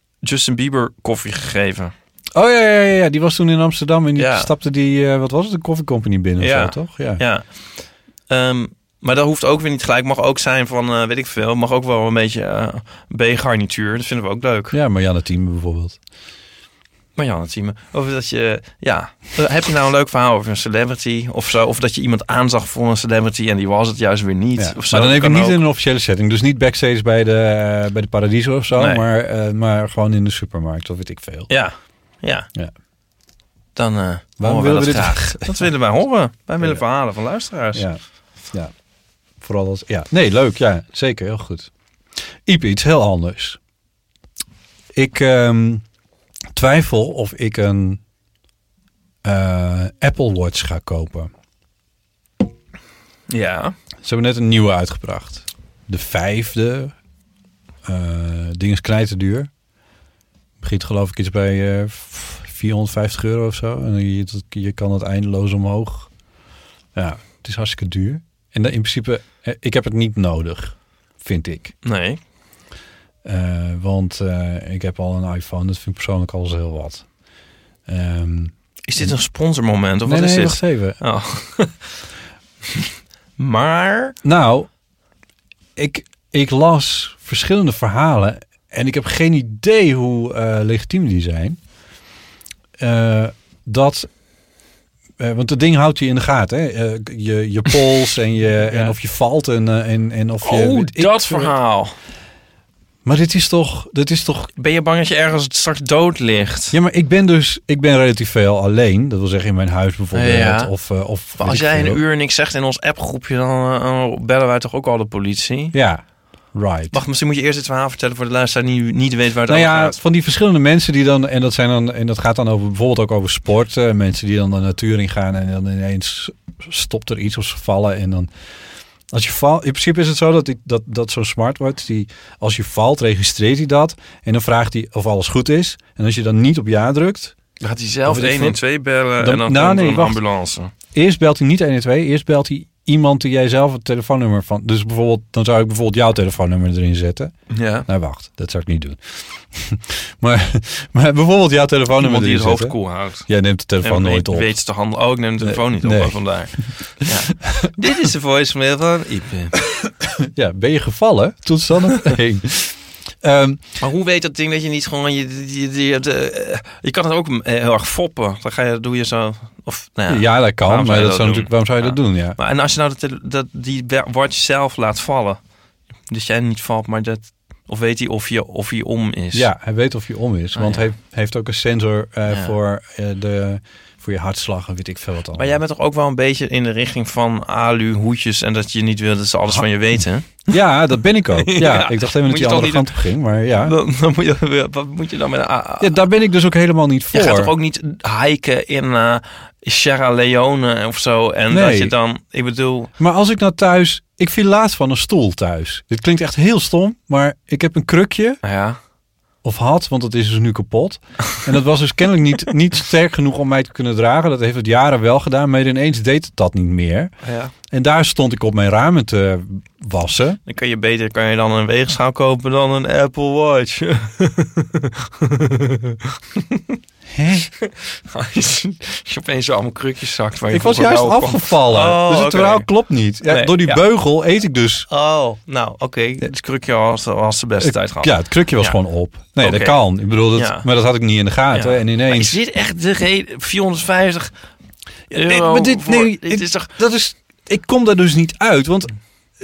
Justin Bieber koffie gegeven. Oh ja, ja, ja, ja, die was toen in Amsterdam en die Ja. stapte die, eh, wat was het, de coffee company binnen Ja. of zo, toch? Ja. Ja. Ehm, maar dat hoeft ook weer niet gelijk. Mag ook zijn van, eh, weet ik veel. Mag ook wel een beetje eh, B-garnituur. Dat vinden we ook leuk. Ja, Marianne Thieme bijvoorbeeld. Maar ja, het zien we. Of dat je, ja. Eh, Heb je nou een leuk verhaal over een celebrity of zo? Of dat je iemand aanzag voor een celebrity en die was het juist weer niet. Ja. Of zo. Maar dan Dat even kan niet ook. in een officiële setting. Dus niet backstage bij de, eh, bij de Paradiso of zo, Nee. maar, eh, maar gewoon in de supermarkt of weet ik veel. Ja, ja. Ja. Dan eh Waarom horen willen we we dit? dat graag. Dat willen wij horen. Wij willen Ja. verhalen van luisteraars. Ja. ja. Vooral als, ja. Nee, leuk, ja. Zeker, heel goed. Ipe, iets heel anders. Ik ehm, twijfel of ik een eh, Apple Watch ga kopen. Ja. Ze hebben net een nieuwe uitgebracht. De vijfde. eh ding is knijterduur. Begint geloof ik iets bij eh, 450 euro of zo. En je, dat- je kan het eindeloos omhoog. Ja, het is hartstikke duur. En dan in principe, eh, ik heb het niet nodig, vind ik. Nee. Eh, want eh, ik heb al een iPhone. Dat vind ik persoonlijk al eens heel wat. Ehm, Is dit een sponsormoment of nee, wat is nee, dit? wacht even. Oh. maar Nou, ik, ik las verschillende verhalen en ik heb geen idee hoe eh, legitiem die zijn. Eh, dat, eh, want dat ding houdt je in de gaten, hè? Eh, je, je pols en, je, en of je valt en, eh, en, en of je... eh, oh, weet ik dat veel. verhaal. Maar dit is toch, dit is toch Ben je bang dat je ergens straks dood ligt? Ja, maar ik ben dus, ik ben relatief veel alleen. Dat wil zeggen in mijn huis bijvoorbeeld. Ja. Of, eh, of Maar weet als ik jij veel. een uur niks zegt in ons appgroepje, dan eh, dan bellen wij toch ook al de politie? Ja, right. Wacht, misschien moet je eerst dit verhaal vertellen voor de luisteraar die niet weet waar het nou over ja, gaat. van die verschillende mensen die dan, en dat, zijn dan, en dat gaat dan over bijvoorbeeld ook over sport. eh, mensen die dan de natuur in gaan en dan ineens stopt er iets of ze vallen. En dan, als je valt, in principe is het zo dat, die- dat, dat zo'n smartwatch, die, als je valt, registreert hij dat. En dan vraagt hij of alles goed is. En als je dan niet op ja drukt, Dan gaat hij zelf Of weet ik 1 veel. en 2 bellen Dan- en dan nou, komt er nee, een wacht. ambulance. eerst belt hij niet 112, eerst belt hij iemand die jij zelf het telefoonnummer van. Dus bijvoorbeeld, dan zou ik bijvoorbeeld jouw telefoonnummer erin zetten. Ja, Nou, wacht, dat zou ik niet doen. maar, maar bijvoorbeeld jouw telefoonnummer iemand die erin het hoofd zetten. koel houdt. Jij neemt de telefoon En nooit weet, op. weet te handelen. Oh, ik neem de telefoon niet op, nee. oh, vandaar. ja. Dit is de voicemail van Ipe. Ja, ben je gevallen? Toets dan op één. Ehm, Maar hoe weet dat ding dat je niet gewoon... Je, je, je, je, de- je kan het ook eh, heel erg foppen. Dan ga je, doe je zo... Of, nou ja, ja. dat kan, waarom zou maar je dat dat zou doen? natuurlijk, waarom zou je Ja. dat doen? Ja. Maar en als je nou dat, dat, die watch zelf laat vallen. Dus jij niet valt, maar dat... Of weet hij of je, of je om is. ja, hij weet of je om is, Ah, want ja. hij heeft ook een sensor eh, Ja. voor, eh, de, voor je hartslag en weet ik veel wat allemaal. Maar jij bent toch ook wel een beetje in de richting van alu hoedjes en dat je niet wil dat ze alles van je weten. Ja, dat ben ik ook. Ja, Ja. ik dacht even Moet dat je je andere toch niet kant op ging, maar ja. Dan, dan moet je, wat moet je dan met een a- ja. Daar ben ik dus ook helemaal niet voor. Je gaat toch ook niet hiken in eh, Sierra Leone of zo en Nee. dat je dan, ik bedoel, Maar als ik nou thuis... Ik viel laatst van een stoel thuis. Dit klinkt echt heel stom, maar ik heb een krukje, nou ja, of had, want dat is dus nu kapot. En dat was dus kennelijk niet, niet sterk genoeg om mij te kunnen dragen. Dat heeft het jaren wel gedaan, maar ineens deed het dat niet meer. ja, En daar stond ik op mijn ramen te wassen. dan kan je beter, kan je dan een weegschaal kopen dan een Apple Watch. Hè? Als je opeens zo allemaal krukjes zakt waar je Ik was vroeger juist wel kwam. afgevallen, Oh, dus het oké. verhaal klopt niet. Ja, Nee, door die ja. beugel eet ik dus Oh, nou oké, het krukje was, was de beste tijd gehad. Eh, Ja, het krukje was Ja. gewoon op. Nee, Oké. dat kan. Ik bedoel, dat, Ja. maar dat had ik niet in de gaten. Ja. En Maar ineens... is dit echt de reden? 450 euro Nee, maar dit- voor- nee, dit ik- is toch... dat is, ik kom daar dus niet uit, want